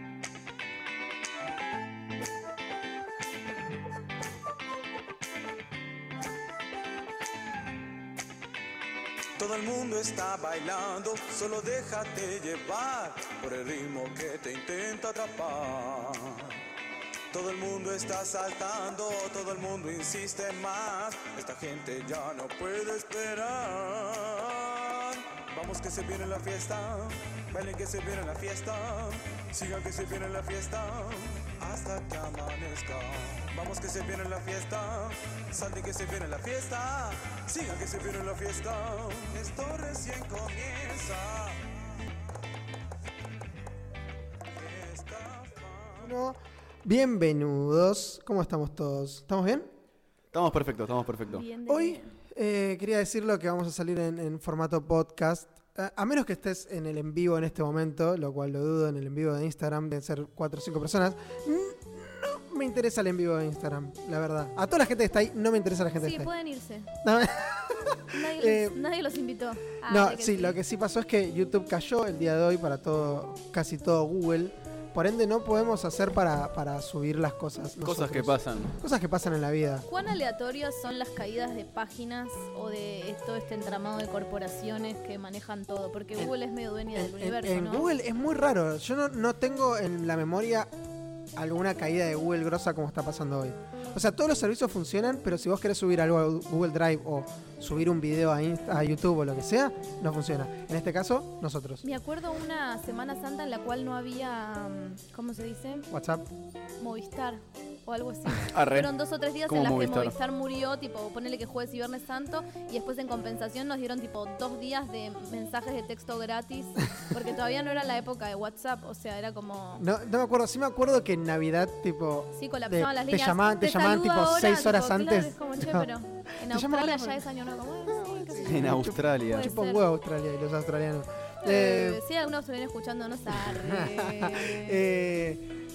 Todo el mundo está bailando, solo déjate llevar por el ritmo que te intenta atrapar. Todo el mundo está saltando, todo el mundo insiste más. Esta gente ya no puede esperar. Vamos que se viene la fiesta, bailen que se viene la fiesta, sigan que se viene la fiesta hasta que amanezca. Vamos que se viene la fiesta, salten que se viene la fiesta, sigan que se viene la fiesta. Esto recién comienza. Fiesta Bueno, bienvenidos. ¿Cómo estamos todos? ¿Estamos bien? Estamos perfectos, estamos perfectos. Bien de Hoy bien. eh, quería decirlo que vamos a salir en, en formato podcast. Ah, A- a menos que estés en el en vivo en este momento, lo cual lo dudo, en el en vivo de Instagram deben ser 4 o 5 personas. N- No me interesa el en vivo de Instagram, la verdad. A toda la gente que está ahí, no me interesa la gente Sí, que está ahí. pueden irse. No, Nadie, Eh, los, nadie los invitó. Ah, No, de que sí, lo que sí pasó es que YouTube cayó el día de hoy para todo, casi todo Google. Por ende, no podemos hacer para, para subir las cosas. Cosas nosotros. que pasan. Cosas que pasan en la vida. ¿Cuán aleatorias son las caídas de páginas o de todo este entramado de corporaciones que manejan todo? Porque En- Google es medio dueña del En, en- universo, en ¿no? Google es muy raro. Yo no, no tengo en la memoria alguna caída de Google grosa como está pasando hoy. O sea, todos los servicios funcionan, pero si vos querés subir algo a Google Drive o subir un video a, Insta- a YouTube o lo que sea, no funciona. En este caso, nosotros. Me acuerdo una Semana Santa en la cual no había, mm, ¿cómo se dice? WhatsApp. Movistar o algo así. Arre. Fueron dos o tres días ¿Cómo en las Movistar? que Movistar murió, tipo, ponele que jueves y viernes santo, y después en compensación nos dieron tipo dos días de mensajes de texto gratis, porque todavía no era la época de WhatsApp, o sea, era como... No, no me acuerdo. Sí me acuerdo que en Navidad, tipo, Sí, Te- colapsaban las te líneas. llamaban- te llamaban saludo tipo ahora, seis horas claro, antes. es como, che, No. pero en Te llaman Australia ahora. ya es año nuevo. Bueno, sí, qué sé yo. En Australia. Pues- chupa un ser. huevo Australia y los australianos. Eh, Eh, Si alguno estuviera escuchando, no sabe. Eh,